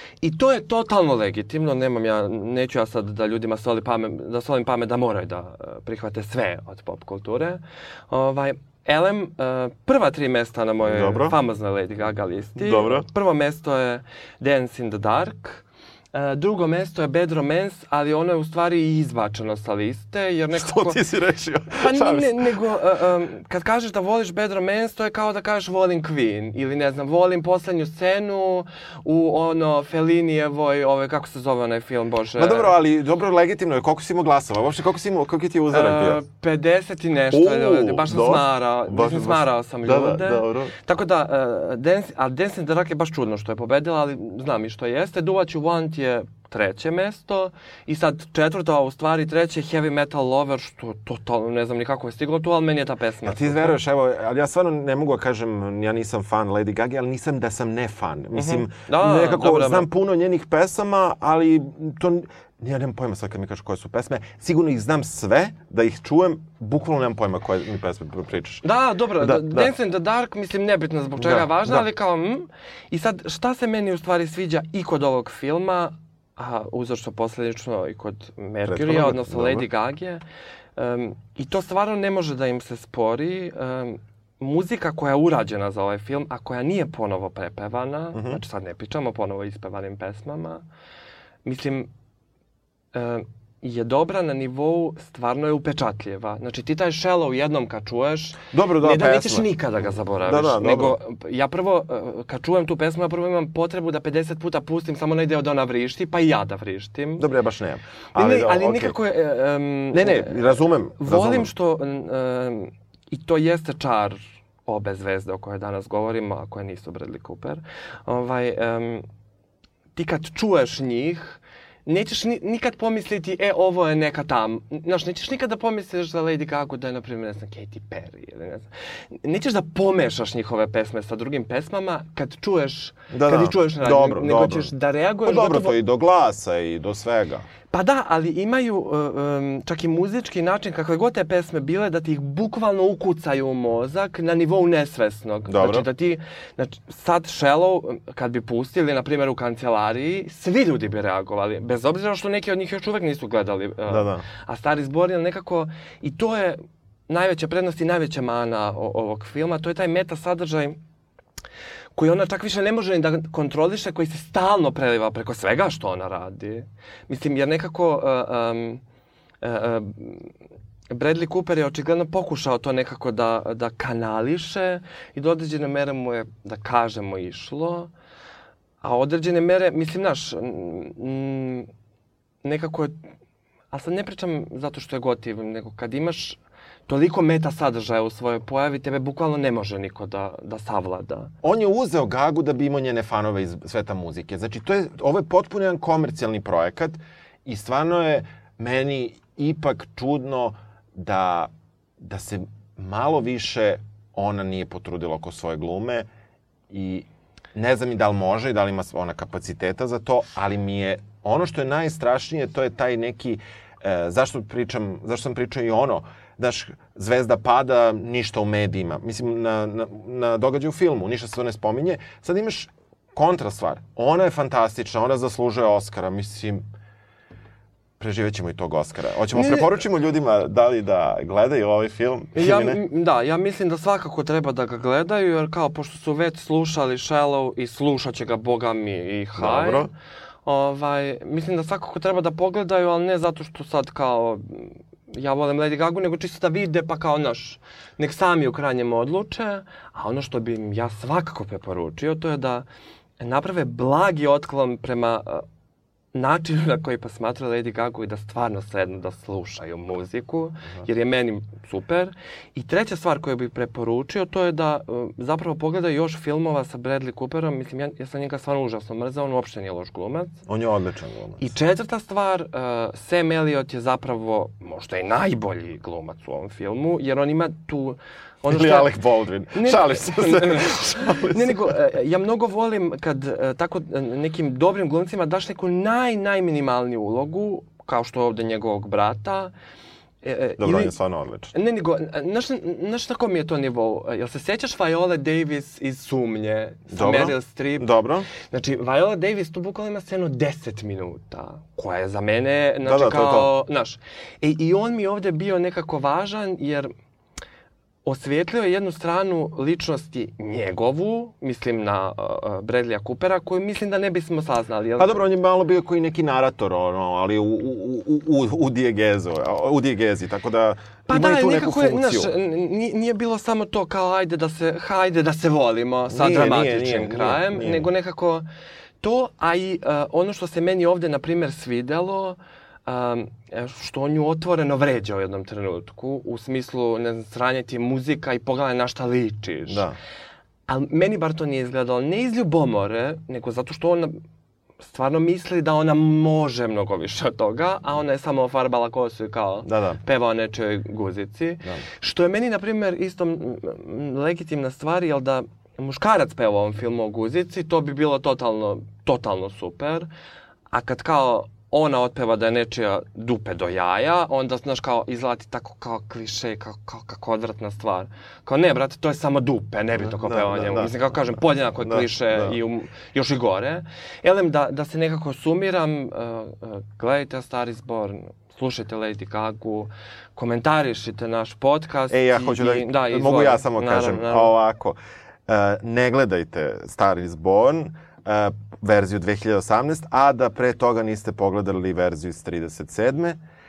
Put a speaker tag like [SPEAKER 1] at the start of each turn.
[SPEAKER 1] I to je totalno legitimno, nemam ja, neću ja sad da ljudima soli pamet, da solim pamet da moraju da uh, prihvate sve od pop kulture. Ovaj, Elem, uh, prva tri mesta na mojoj
[SPEAKER 2] Dobro.
[SPEAKER 1] famoznoj Lady Gaga listi.
[SPEAKER 2] Dobro.
[SPEAKER 1] Prvo mesto je Dance in the Dark. E, drugo mesto je Bad Romance, ali ono je u stvari i izbačeno sa liste, jer nekako...
[SPEAKER 2] Što ti si rešio?
[SPEAKER 1] Pa ne, ne, nego, um, kad kažeš da voliš Bad Romance, to je kao da kažeš volim Queen, ili ne znam, volim poslednju scenu u ono Fellinijevoj, ove, kako se zove onaj film, bože?
[SPEAKER 2] Ma dobro, ali dobro, legitimno je. Koliko si imao glasova? Uopšte, koliko si imao, koliko ti je uzorak bio?
[SPEAKER 1] Uh, 50 i nešto, uh, baš sam
[SPEAKER 2] dobro.
[SPEAKER 1] smarao,
[SPEAKER 2] Baš-
[SPEAKER 1] mislim, smarao sam
[SPEAKER 2] da, da,
[SPEAKER 1] ljude.
[SPEAKER 2] dobro.
[SPEAKER 1] Tako da, uh, Dance, a Dance in the Dark je baš čudno što je pobedila, ali znam i što jeste. Do What You Want je treće mesto i sad četvrto, a u stvari treće Heavy Metal Lover, što totalno ne znam ni kako je stiglo tu, ali meni je ta pesma.
[SPEAKER 2] A ti veruješ, evo, ali ja stvarno ne mogu da kažem, ja nisam fan Lady Gaga, ali nisam da sam ne fan. Mislim,
[SPEAKER 1] Da,
[SPEAKER 2] nekako
[SPEAKER 1] dobro,
[SPEAKER 2] znam
[SPEAKER 1] dobro.
[SPEAKER 2] puno njenih pesama, ali to, ja nemam pojma sad kad mi kažeš koje su pesme. Sigurno ih znam sve, da ih čujem, bukvalno nemam pojma koje mi pesme pričaš.
[SPEAKER 1] Da, dobro,
[SPEAKER 2] Da,
[SPEAKER 1] da,
[SPEAKER 2] da.
[SPEAKER 1] Dance in the Dark, mislim, nebitno zbog čega
[SPEAKER 2] Da,
[SPEAKER 1] važna,
[SPEAKER 2] da.
[SPEAKER 1] ali kao, mm, i sad, šta se meni u stvari sviđa i kod ovog filma, a uzročno posledično i kod
[SPEAKER 2] Prethodnog,
[SPEAKER 1] odnosno
[SPEAKER 2] dobro.
[SPEAKER 1] Lady Gage, um, i to stvarno ne može da im se spori, um, muzika koja je urađena za ovaj film, a koja nije ponovo prepevana,
[SPEAKER 2] Mhm.
[SPEAKER 1] znači sad ne pričamo ponovo ispevanim pesmama, mislim, je dobra na nivou, stvarno je upečatljiva. Znači ti taj shallow jednom kad čuješ,
[SPEAKER 2] Dobro, da,
[SPEAKER 1] ne da nećeš nikada ga zaboraviš.
[SPEAKER 2] Da, da,
[SPEAKER 1] nego ja prvo, e, kad čujem tu pesmu, ja prvo imam potrebu da 50 puta pustim samo onaj deo da ona vrišti, pa i ja da vrištim.
[SPEAKER 2] Dobro, ja baš nemam.
[SPEAKER 1] Ali, ne, ali
[SPEAKER 2] okej.
[SPEAKER 1] nikako je... e, em,
[SPEAKER 2] Ne, ne, razumem.
[SPEAKER 1] Volim
[SPEAKER 2] razumem.
[SPEAKER 1] što, um, i to jeste čar obe zvezde o kojoj danas govorimo, a koje nisu Bradley Cooper, ovaj, um, ti kad čuješ njih, nećeš ni, nikad pomisliti, e, ovo je neka tam. Znaš, nećeš nikad da pomisliš za Lady Gaga da je, na primjer, ne znam, Katy Perry ili ne znam. Nećeš da pomešaš njihove pesme sa drugim pesmama kad čuješ,
[SPEAKER 2] Da,
[SPEAKER 1] kad
[SPEAKER 2] da.
[SPEAKER 1] ih čuješ na
[SPEAKER 2] Dobro,
[SPEAKER 1] nego
[SPEAKER 2] dobro.
[SPEAKER 1] ćeš da
[SPEAKER 2] Pa
[SPEAKER 1] reaguješ
[SPEAKER 2] dobro,
[SPEAKER 1] gotovo-
[SPEAKER 2] to i do glasa i do svega.
[SPEAKER 1] Pa da, ali imaju um, čak i muzički način, kakve god te pesme bile, da ti ih bukvalno ukucaju u mozak na nivou nesvesnog.
[SPEAKER 2] Dobro.
[SPEAKER 1] Znači da ti, znači, sad Shallow, kad bi pustili, na primjer, u kancelariji, svi ljudi bi reagovali, bez obzira što neki od njih još uvek nisu gledali. Uh,
[SPEAKER 2] Da, da.
[SPEAKER 1] A Stari zbor je nekako, i to je najveća prednost i najveća mana o- ovog filma, to je taj meta sadržaj koji ona čak više ne može ni da kontroliše, koji se stalno preliva preko svega što ona radi. Mislim, jer nekako... Uh, um, uh, uh, Bradley Cooper je očigledno pokušao to nekako da, da kanališe i do određene mere mu je, da kažemo, išlo. A određene mere, mislim, znaš, mm, nekako je, a sad ne pričam zato što je gotiv, nego kad imaš toliko meta sadržaja u svojoj pojavi, tebe bukvalno ne može niko da, da savlada.
[SPEAKER 2] On je uzeo Gagu da bi imao njene fanove iz sveta muzike. Znači, to je, ovo je potpuno jedan komercijalni projekat i stvarno je meni ipak čudno da, da se malo više ona nije potrudila oko svoje glume i ne znam i da li može i da li ima ona kapaciteta za to, ali mi je ono što je najstrašnije, to je taj neki, e, zašto pričam, zašto sam pričao i ono, znaš, zvezda pada, ništa u medijima. Mislim, na, na, na događaju u filmu, ništa se to ne spominje. Sad imaš kontra stvar. Ona je fantastična, ona zaslužuje Oscara. Mislim, preživet ćemo i tog Oscara. Hoćemo
[SPEAKER 1] Ne, ne.
[SPEAKER 2] preporučimo ljudima da li da gledaju ovaj film
[SPEAKER 1] Ja,
[SPEAKER 2] ne?
[SPEAKER 1] da, ja mislim da svakako treba da ga gledaju, jer kao, pošto su već slušali Shallow i slušat će ga, boga mi, i High.
[SPEAKER 2] Dobro.
[SPEAKER 1] Ovaj, mislim da svakako treba da pogledaju, ali ne zato što sad kao ja volim Lady Gaga, nego čisto da vide pa kao naš, nek sami u krajnjem odluče, a ono što bi im ja svakako preporučio, to je da naprave blagi otklon prema načinu na koji posmatraju Lady Gaga i da stvarno sednu da slušaju muziku, jer je meni super. I treća stvar koju bih preporučio, to je da uh, zapravo pogledaju još filmova sa Bradley Cooperom. Mislim, ja, ja sam njega stvarno užasno mrzao, on uopšte nije loš glumac.
[SPEAKER 2] On je odličan glumac.
[SPEAKER 1] I četvrta stvar, uh, Sam Elliot je zapravo možda i najbolji glumac u ovom filmu, jer on ima tu... Ono
[SPEAKER 2] Ili
[SPEAKER 1] što-
[SPEAKER 2] Alec Baldwin.
[SPEAKER 1] Ne,
[SPEAKER 2] Šališ se.
[SPEAKER 1] ne, ne, ne. Ne, nego, e, ja mnogo volim kad e, tako e, nekim dobrim glumcima daš neku naj, najminimalniju ulogu, kao što ovde njegovog brata. E, e,
[SPEAKER 2] Dobro, on je stvarno odličan.
[SPEAKER 1] Ne, nego, znaš, znaš na kom je to nivou? Jel se sjećaš Viola Davis iz Sumnje? Sa
[SPEAKER 2] Dobro.
[SPEAKER 1] Meryl Streep?
[SPEAKER 2] Dobro.
[SPEAKER 1] Znači, Viola Davis tu bukvalno ima scenu 10 minuta, koja je za mene, znači,
[SPEAKER 2] da, to je
[SPEAKER 1] kao,
[SPEAKER 2] to.
[SPEAKER 1] znaš, e, i on mi je ovde bio nekako važan, jer osvijetlio je jednu stranu ličnosti njegovu, mislim na uh, uh, Bradleya Coopera, koju mislim da ne bismo saznali. Jel?
[SPEAKER 2] Pa dobro, on je malo bio koji neki narator, ono, ali u, u, u, u, dijegezu, u dijegezi, tako da
[SPEAKER 1] Pa
[SPEAKER 2] ima
[SPEAKER 1] da,
[SPEAKER 2] i tu neku funkciju.
[SPEAKER 1] znaš, nije, nije bilo samo to kao ajde da se, hajde da se volimo sa
[SPEAKER 2] Nije,
[SPEAKER 1] dramatičnim
[SPEAKER 2] nije,
[SPEAKER 1] krajem,
[SPEAKER 2] nije.
[SPEAKER 1] nego nekako to, a i uh, ono što se meni ovde, na primjer, svidelo, um, što on nju otvoreno vređa u jednom trenutku, u smislu, ne znam, sranje ti muzika i pogledaj na šta ličiš.
[SPEAKER 2] Da.
[SPEAKER 1] Ali meni bar to nije izgledalo ne iz ljubomore, nego zato što ona stvarno misli da ona može mnogo više od toga, a ona je samo farbala kosu i kao
[SPEAKER 2] Da, da.
[SPEAKER 1] peva o nečoj guzici.
[SPEAKER 2] Da.
[SPEAKER 1] Što je meni, na primjer, isto legitimna stvar, jel da muškarac peva u ovom filmu o guzici, to bi bilo totalno, totalno super. A kad kao ona otpeva da je nečija dupe do jaja, onda, znaš, kao izlati tako kao kliše, kao, kao kako odvratna stvar. Kao, ne, brate, to je samo dupe, ne bi to kao
[SPEAKER 2] Da,
[SPEAKER 1] peva o
[SPEAKER 2] da,
[SPEAKER 1] njemu.
[SPEAKER 2] da.
[SPEAKER 1] Mislim, kako kažem, podjednako je
[SPEAKER 2] Da,
[SPEAKER 1] kliše
[SPEAKER 2] da.
[SPEAKER 1] i um, još i gore. Elem, da, da se nekako sumiram, uh, uh, gledajte Star is Born, slušajte Lady Gagu, komentarišite naš podcast.
[SPEAKER 2] E, ja
[SPEAKER 1] i-
[SPEAKER 2] hoću da,
[SPEAKER 1] i- da
[SPEAKER 2] mogu ja samo
[SPEAKER 1] Naravno,
[SPEAKER 2] kažem,
[SPEAKER 1] naravno.
[SPEAKER 2] ovako, e, ne gledajte Star is Born, e, verziju 2018, a da pre toga niste pogledali verziju iz 37.